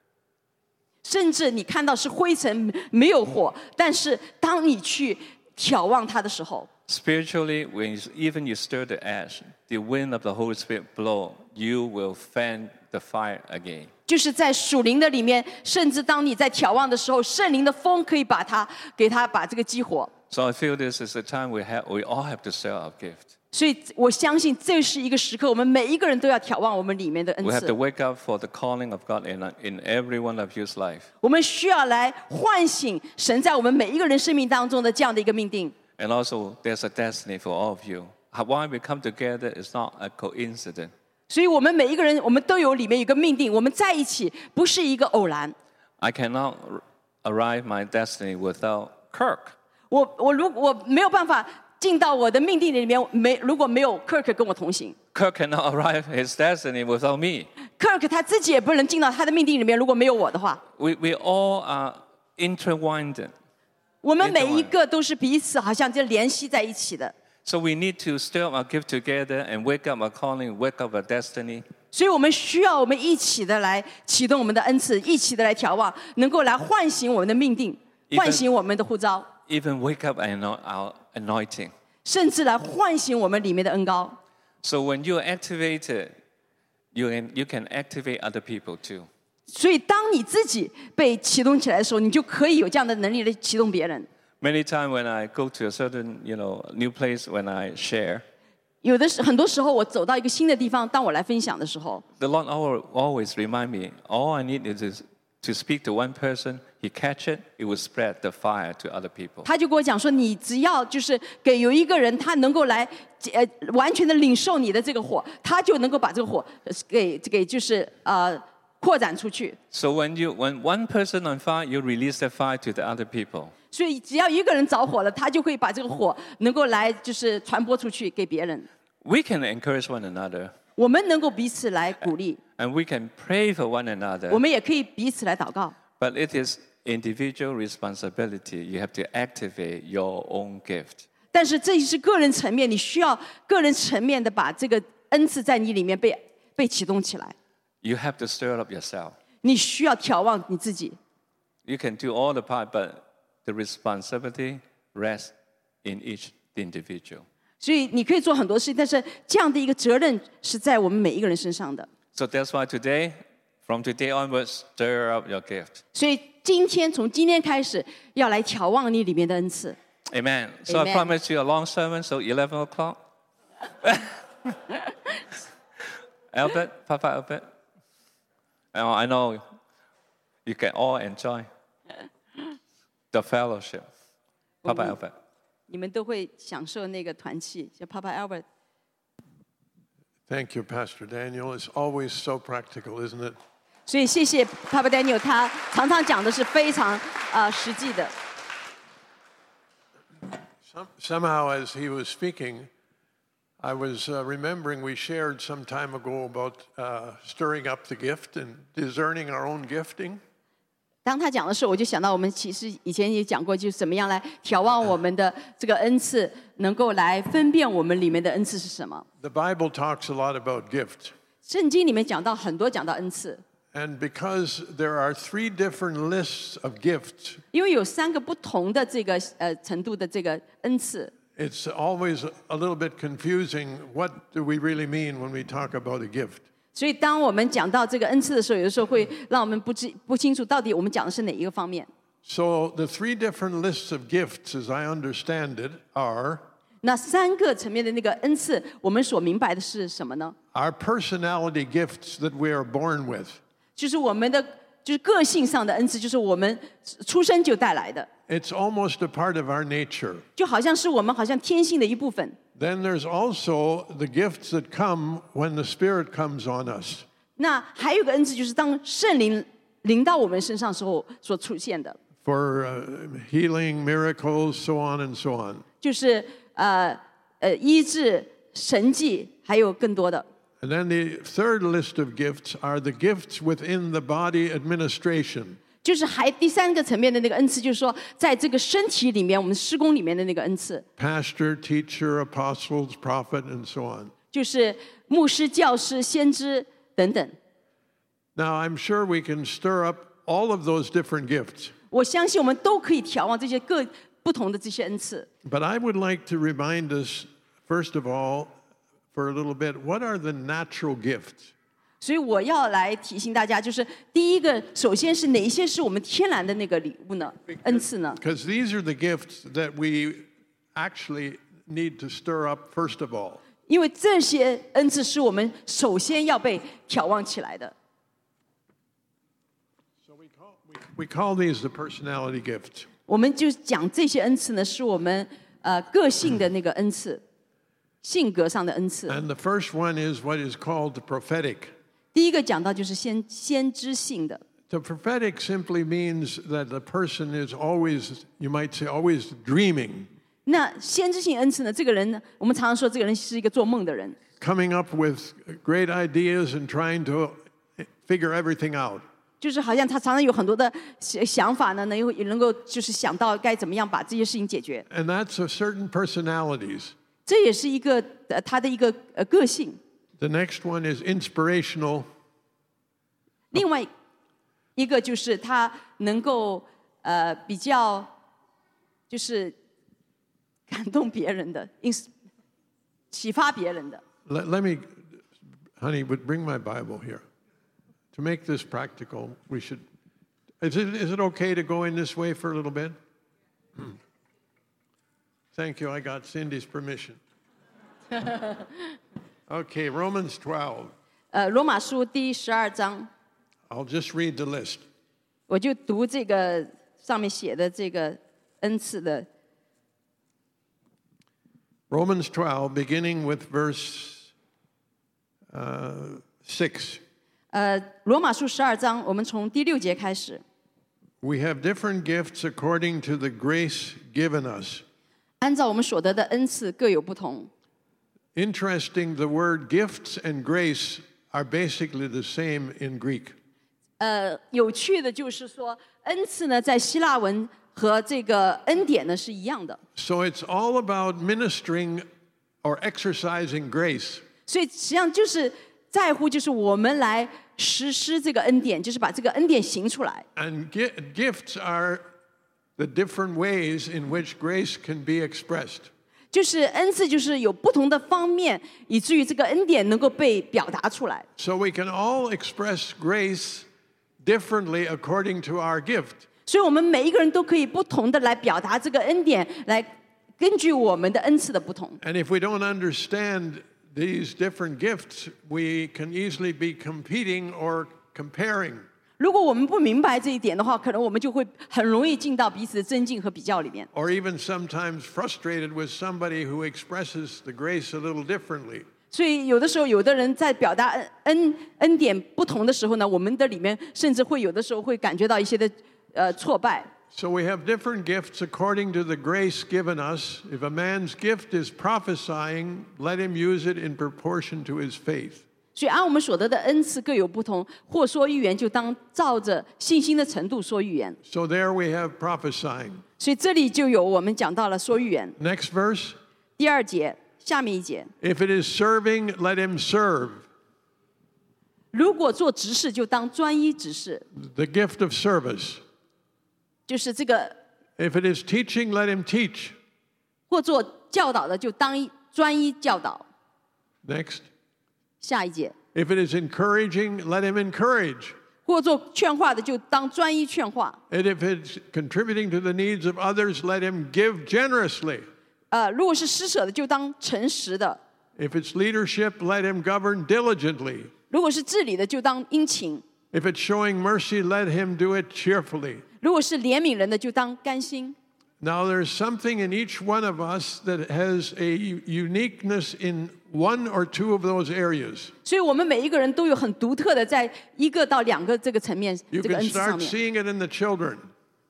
甚至你看到是灰尘，没有火，但是当你去眺望它的时候，Spiritually, when you, even you stir the ash, the wind of the Holy Spirit blow, you will fan the fire again. 就是在属灵的里面，甚至当你在眺望的时候，圣灵的风可以把它给它把这个激活。So I feel this is the time we have we all have to sell our gift. 所以我相信这是一个时刻，我们每一个人都要眺望我们里面的恩 have to wake up for the calling of God in, in every one of you's life. 我们需要来唤醒神在我们每一个人生命当中的这样的一个命定。and also, there's a destiny for all of you. Why we come together is not a coincidence. I cannot arrive my destiny without Kirk. 我我如我没有办法进到我的命定里面，没如果没有 Kirk cannot arrive his destiny without me. Kirk we, we all are intertwined. 我们每一个都是彼此好像就联系在一起的。So we need to stir up our gift together and wake up our calling, wake up our destiny. 所以我们需要我们一起的来启动我们的恩赐，一起的来眺望，能够来唤醒我们的命定，唤醒我们的呼召。Even wake up and our anointing. 甚至来唤醒我们里面的恩高。So when you are activated, you can you can activate other people too. 所以，当你自己被启动起来的时候，你就可以有这样的能力来启动别人。Many times when I go to a certain, you know, new place, when I share, 有的时很多时候，我走到一个新的地方，当我来分享的时候，the Lord al- always remind me, all I need is to speak to one person, he catch it, it will spread the fire to other people. 他就跟我讲说，你只要就是给有一个人，他能够来呃完全的领受你的这个火，他就能够把这个火呃给给就是呃扩展出去。So when you when one person on fire, you release the fire to the other people. 所以只要一个人着火了，他就会把这个火能够来就是传播出去给别人。We can encourage one another. 我们能够彼此来鼓励。And we can pray for one another. 我们也可以彼此来祷告。But it is individual responsibility. You have to activate your own gift. 但是这是个人层面，你需要个人层面的把这个恩赐在你里面被被启动起来。you have to stir up yourself. 你需要眺望你自己。You can do all the part, but the responsibility rests in each individual. 所以你可以做很多事，但是这样的一个责任是在我们每一个人身上的。So that's why today, from today onwards, stir up your gift. 所以今天从今天开始，要来眺望你里面的恩赐。Amen. So I promise you a long sermon, so 11 o'clock. Albert, Papa Albert. I know you can all enjoy the fellowship. Papa Albert. 你们都会享受那个团契，叫 Papa Albert。Thank you, Pastor Daniel. It's always so practical, isn't it? 所以谢谢 Papa Daniel，他常常讲的是非常啊实际的。Somehow, as he was speaking, I was uh, remembering we shared some time ago about uh, stirring up the gift and discerning our own gifting. 当他讲的时候，我就想到我们其实以前也讲过，就是怎么样来眺望我们的这个恩赐，能够来分辨我们里面的恩赐是什么。The Bible talks a lot about gift, 圣经里面讲到很多讲到恩赐，and because there are three different lists of gifts, 因为有三个不同的这个呃程度的这个恩赐，it's always a little bit confusing what do we really mean when we talk about a gift. So, the three different lists of gifts, as I understand it, are 那三个层面的那个恩赐，我们所明白的是什么呢？our personality gifts that we are born with. 就是我们的。就是个性上的恩赐，就是我们出生就带来的，It's almost a part of our nature. 就好像是我们好像天性的一部分。Then there's also the gifts that come when the Spirit comes on us. 那还有个恩赐，就是当圣灵临到我们身上时候所出现的，for uh, healing, miracles, so on and so on. 就是呃呃医治、神迹，还有更多的。And then the third list of gifts are the gifts within the body administration. 就是还第三个层面的那个恩赐，就是说，在这个身体里面，我们施工里面的那个恩赐，Pastor, teacher, apostles, prophet, and so on. 就是牧师、教师、先知等等。Now, I'm sure we can stir up all of those different gifts, 我相信我们都可以眺望这些各不同的这些恩赐。but I would like to remind us, first of all, for a little bit. What are the natural gifts? 所以我要来提醒大家，就是第一个，首先是哪一些是我们天然的那个礼物呢？恩赐呢？Because these are the gifts that we actually need to stir up first of all. 因为这些恩赐是我们首先要被眺望起来的。So we call we, we call these the personality gifts. 我们就讲这些恩赐呢，是我们呃个性的那个恩赐。性格上的恩赐。And the first one is what is called the prophetic. 第一个讲到就是先先知性的。The prophetic simply means that the person is always, you might say, always dreaming. 那先知性恩赐呢？这个人呢，我们常常说这个人是一个做梦的人。Coming up with great ideas and trying to figure everything out. 就是好像他常常有很多的想想法呢，能够能够就是想到该怎么样把这些事情解决。And that's a certain personalities. 这也是一个呃他的一个呃个性。The next one is inspirational. 启发别人的。Let let me, honey, would bring my Bible here. To make this practical, we should. Is it, is it okay to go in this way for a little bit? Thank you. I got Cindy's permission. okay, Romans 12. Uh, 呃，罗马书第十二章，I'll just read the list. 我就读这个上面写的这个恩赐的 Romans 12, beginning with verse uh, 6. Uh, we have different gifts according to the grace given us. 按照我们所得的恩赐各有不同。Interesting, the word gifts and grace are basically the same in Greek. 呃，有趣的就是说，恩赐呢，在希腊文和这个恩典呢是一样的。So it's all about ministering or exercising grace. 所以实际上就是在乎，就是我们来实施这个恩典，就是把这个恩典行出来。And gifts are the different ways in which grace can be expressed. 就是恩赐，就是有不同的方面，以至于这个恩典能够被表达出来。So we can all express grace differently according to our gift. 所以，我们每一个人都可以不同的来表达这个恩典，来根据我们的恩赐的不同。And if we don't understand these different gifts, we can easily be competing or comparing. Or even sometimes frustrated with somebody who expresses the grace a little differently. 所以有的时候，有的人在表达恩恩恩典不同的时候呢，我们的里面甚至会有的时候会感觉到一些的呃挫败。So we have different gifts according to the grace given us. If a man's gift is prophesying, let him use it in proportion to his faith. 所以按我们所得的恩赐各有不同，或说预言就当照着信心的程度说预言。So there we have prophesying. 所以这里就有我们讲到了说预言。Next verse. 第二节，下面一节，If it is serving, let him serve. 如果做执事就当专一执事，The gift of service. 就是这个；If it is teaching, let him teach. 或做教导的就当一专一教导。Next. 下一节。If it is encouraging, let him encourage. 或做劝化的，就当专一劝化。And if it's contributing to the needs of others, let him give generously. 呃，如果是施舍的，就当诚实的。If it's leadership, let him govern diligently. 如果是治理的，就当殷勤。If it's showing mercy, let him do it cheerfully. 如果是怜悯人的，就当甘心。Now, there's something in each one of us that has a uniqueness in one or two of those areas. 所以我们每一个人都有很独特的，在一个到两个这个层面，这 You can start seeing it in the children.